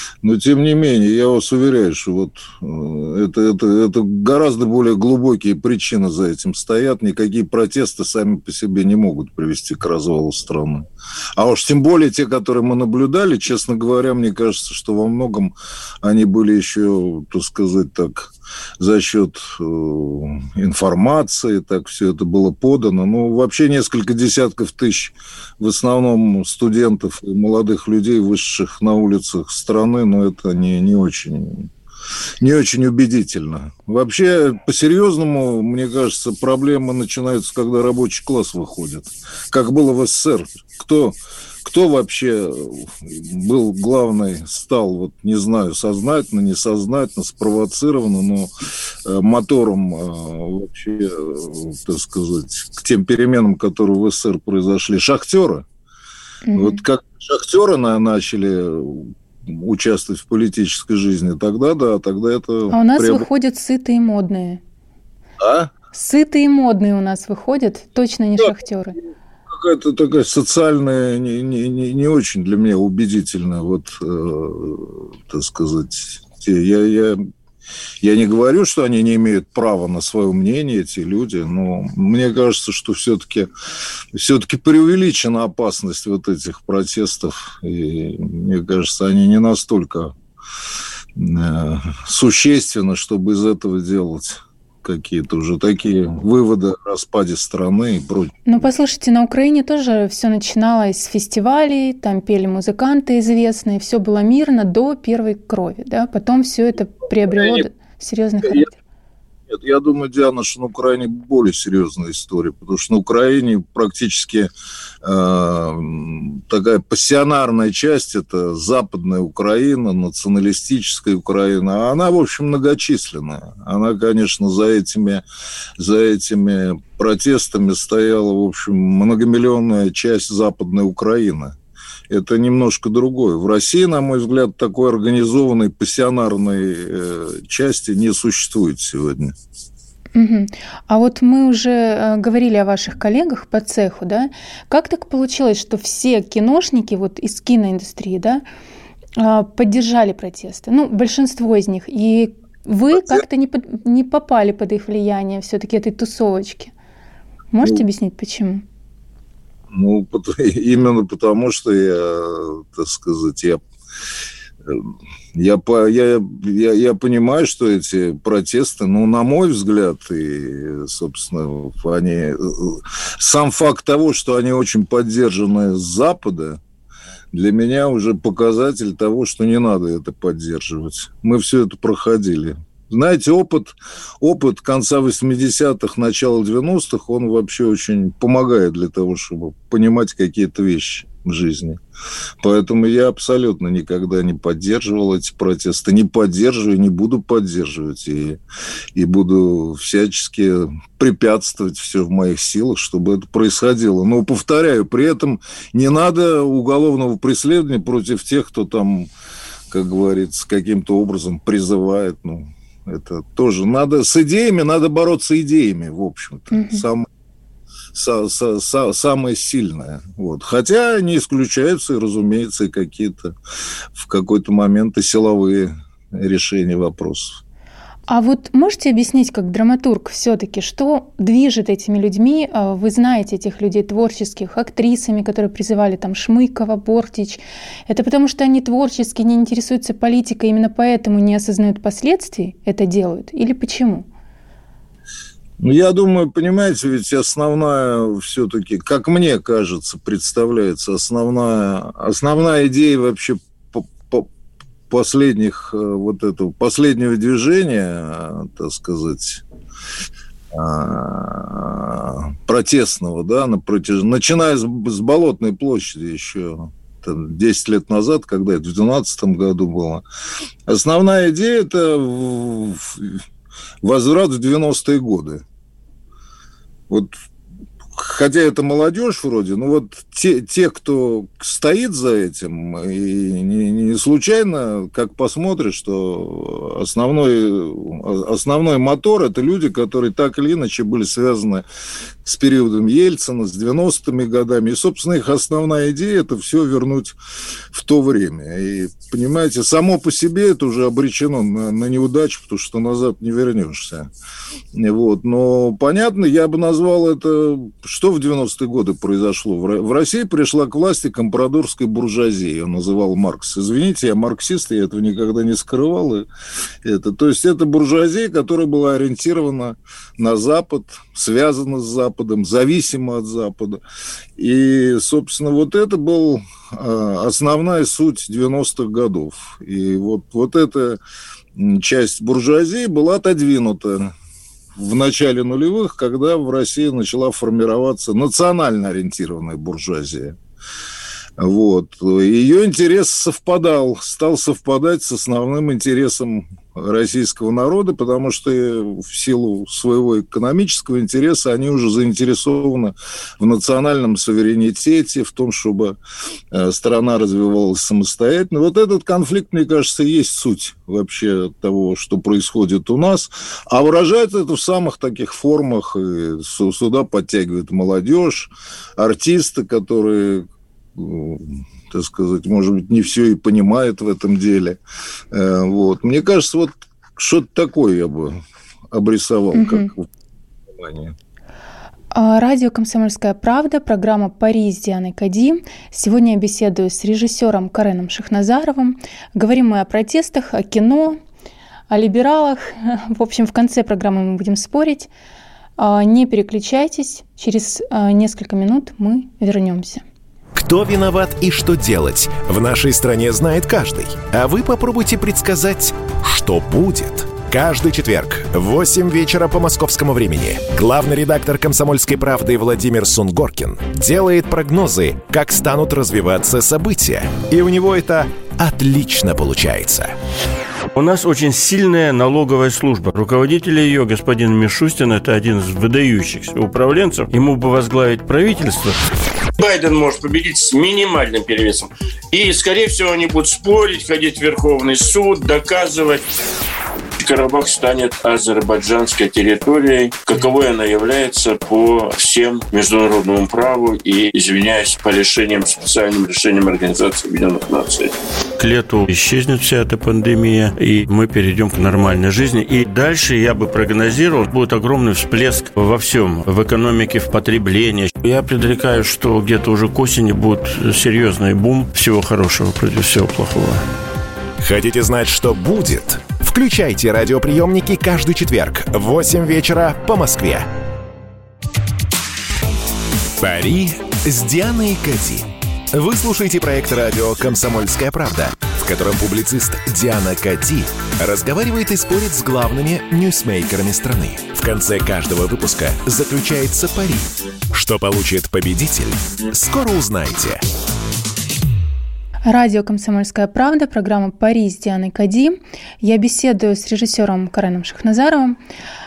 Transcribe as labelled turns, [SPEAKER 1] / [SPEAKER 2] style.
[SPEAKER 1] но тем не менее, я вас уверяю, что вот э, это, это, это гораздо более глубокие причины за этим стоят, никакие протесты сами по себе не могут привести к развалу страны. А уж тем более те, которые мы наблюдали, честно говоря, мне кажется, что во многом они были еще, так сказать, так за счет э, информации, так все это было подано. Ну, вообще несколько десятков тысяч, в основном студентов и молодых людей, высших на улицах страны, но это не, не очень не очень убедительно. Вообще, по-серьезному, мне кажется, проблемы начинаются, когда рабочий класс выходит. Как было в СССР. Кто кто вообще был главный, стал, вот не знаю, сознательно, несознательно, спровоцированно, но э, мотором э, вообще, э, так сказать, к тем переменам, которые в СССР произошли, шахтеры. Mm-hmm. Вот как шахтеры на, начали участвовать в политической жизни, тогда да, тогда это...
[SPEAKER 2] А у нас приобр... выходят сытые и модные.
[SPEAKER 1] А?
[SPEAKER 2] Сытые и модные у нас выходят, точно не да. шахтеры
[SPEAKER 1] какая-то такая социальная, не, не, не, не очень для меня убедительная, вот, э, так сказать, я, я, я не говорю, что они не имеют права на свое мнение, эти люди, но мне кажется, что все-таки все-таки преувеличена опасность вот этих протестов, и мне кажется, они не настолько э, существенны, чтобы из этого делать какие-то уже такие выводы о распаде страны и прочее.
[SPEAKER 2] Ну, послушайте, на Украине тоже все начиналось с фестивалей, там пели музыканты известные, все было мирно до первой крови, да, потом все это приобрело серьезный характер.
[SPEAKER 1] Нет, я думаю, Диана, что на Украине более серьезная история, потому что на Украине практически такая пассионарная часть, это западная Украина, националистическая Украина, она, в общем, многочисленная. Она, конечно, за этими, за этими протестами стояла, в общем, многомиллионная часть западной Украины это немножко другое. В России, на мой взгляд, такой организованной пассионарной э, части не существует сегодня.
[SPEAKER 2] Угу. А вот мы уже э, говорили о ваших коллегах по цеху, да? Как так получилось, что все киношники вот из киноиндустрии, да, э, поддержали протесты? Ну, большинство из них. И вы как-то не, под, не попали под их влияние все-таки этой тусовочки. Можете ну, объяснить, почему?
[SPEAKER 1] Ну, именно потому, что я, так сказать, я я, я, я, я понимаю, что эти протесты, ну, на мой взгляд, и, собственно, они, сам факт того, что они очень поддержаны с Запада, для меня уже показатель того, что не надо это поддерживать. Мы все это проходили. Знаете, опыт, опыт конца 80-х, начала 90-х, он вообще очень помогает для того, чтобы понимать какие-то вещи жизни. Поэтому я абсолютно никогда не поддерживал эти протесты, не поддерживаю, не буду поддерживать. И, и буду всячески препятствовать все в моих силах, чтобы это происходило. Но, повторяю, при этом не надо уголовного преследования против тех, кто там, как говорится, каким-то образом призывает, ну, это тоже надо с идеями, надо бороться идеями, в общем-то. Mm-hmm. Сам, со, со, со, самое сильное. Вот. Хотя не исключаются, разумеется, какие-то в какой-то момент и силовые решения вопросов.
[SPEAKER 2] А вот можете объяснить, как драматург, все-таки, что движет этими людьми? А, вы знаете этих людей творческих, актрисами, которые призывали там Шмыкова, Бортич. Это потому, что они творчески не интересуются политикой, именно поэтому не осознают последствий это делают? Или почему?
[SPEAKER 1] Ну, я думаю, понимаете, ведь основная все-таки, как мне кажется, представляется, основная, основная идея вообще последних э, вот этого последнего движения, так сказать, а, протестного, да, на протяж... начиная с, с Болотной площади еще там, 10 лет назад, когда это в 2012 году было. Основная идея – это возврат в 90-е годы. Вот хотя это молодежь вроде, но вот те, те кто стоит за этим, и не, не случайно, как посмотришь, что основной, основной мотор – это люди, которые так или иначе были связаны с периодом Ельцина, с 90-ми годами. И, собственно, их основная идея – это все вернуть в то время. И, понимаете, само по себе это уже обречено на, на неудачу, потому что назад не вернешься. Вот. Но, понятно, я бы назвал это что в 90-е годы произошло? В России пришла к власти компрадорская буржуазия, ее называл Маркс. Извините, я марксист, я этого никогда не скрывал. И это, то есть это буржуазия, которая была ориентирована на Запад, связана с Западом, зависима от Запада. И, собственно, вот это был а, основная суть 90-х годов. И вот, вот эта часть буржуазии была отодвинута в начале нулевых, когда в России начала формироваться национально ориентированная буржуазия. Вот. Ее интерес совпадал, стал совпадать с основным интересом российского народа, потому что в силу своего экономического интереса они уже заинтересованы в национальном суверенитете, в том, чтобы э, страна развивалась самостоятельно. Вот этот конфликт, мне кажется, есть суть вообще того, что происходит у нас, а выражается это в самых таких формах. И сюда подтягивает молодежь, артисты, которые так сказать, может быть, не все и понимает в этом деле. Э, вот. Мне кажется, вот что-то такое я бы обрисовал, угу. как
[SPEAKER 2] внимание. А, радио «Комсомольская правда», программа «Пари» с Дианой Кади. Сегодня я беседую с режиссером Кареном Шахназаровым. Говорим мы о протестах, о кино, о либералах. В общем, в конце программы мы будем спорить. А, не переключайтесь, через а, несколько минут мы вернемся.
[SPEAKER 3] Кто виноват и что делать, в нашей стране знает каждый. А вы попробуйте предсказать, что будет. Каждый четверг в 8 вечера по московскому времени главный редактор «Комсомольской правды» Владимир Сунгоркин делает прогнозы, как станут развиваться события. И у него это отлично получается.
[SPEAKER 4] У нас очень сильная налоговая служба. Руководитель ее, господин Мишустин, это один из выдающихся управленцев. Ему бы возглавить правительство.
[SPEAKER 5] Байден может победить с минимальным перевесом. И, скорее всего, они будут спорить, ходить в Верховный суд, доказывать. Карабах станет азербайджанской территорией, каковой она является по всем международному праву и, извиняюсь, по решениям, специальным решениям Организации Объединенных Наций.
[SPEAKER 4] К лету исчезнет вся эта пандемия, и мы перейдем к нормальной жизни. И дальше я бы прогнозировал, будет огромный всплеск во всем, в экономике, в потреблении. Я предрекаю, что где-то уже к осени будет серьезный бум всего хорошего против всего плохого.
[SPEAKER 3] Хотите знать, что будет? Включайте радиоприемники каждый четверг в 8 вечера по Москве. Пари с Дианой Кати. Вы слушаете проект радио «Комсомольская правда», в котором публицист Диана Кати разговаривает и спорит с главными ньюсмейкерами страны. В конце каждого выпуска заключается пари. Что получит победитель, скоро узнаете.
[SPEAKER 2] Радио «Комсомольская правда», программа «Пари» с Дианой Кади. Я беседую с режиссером Кареном Шахназаровым.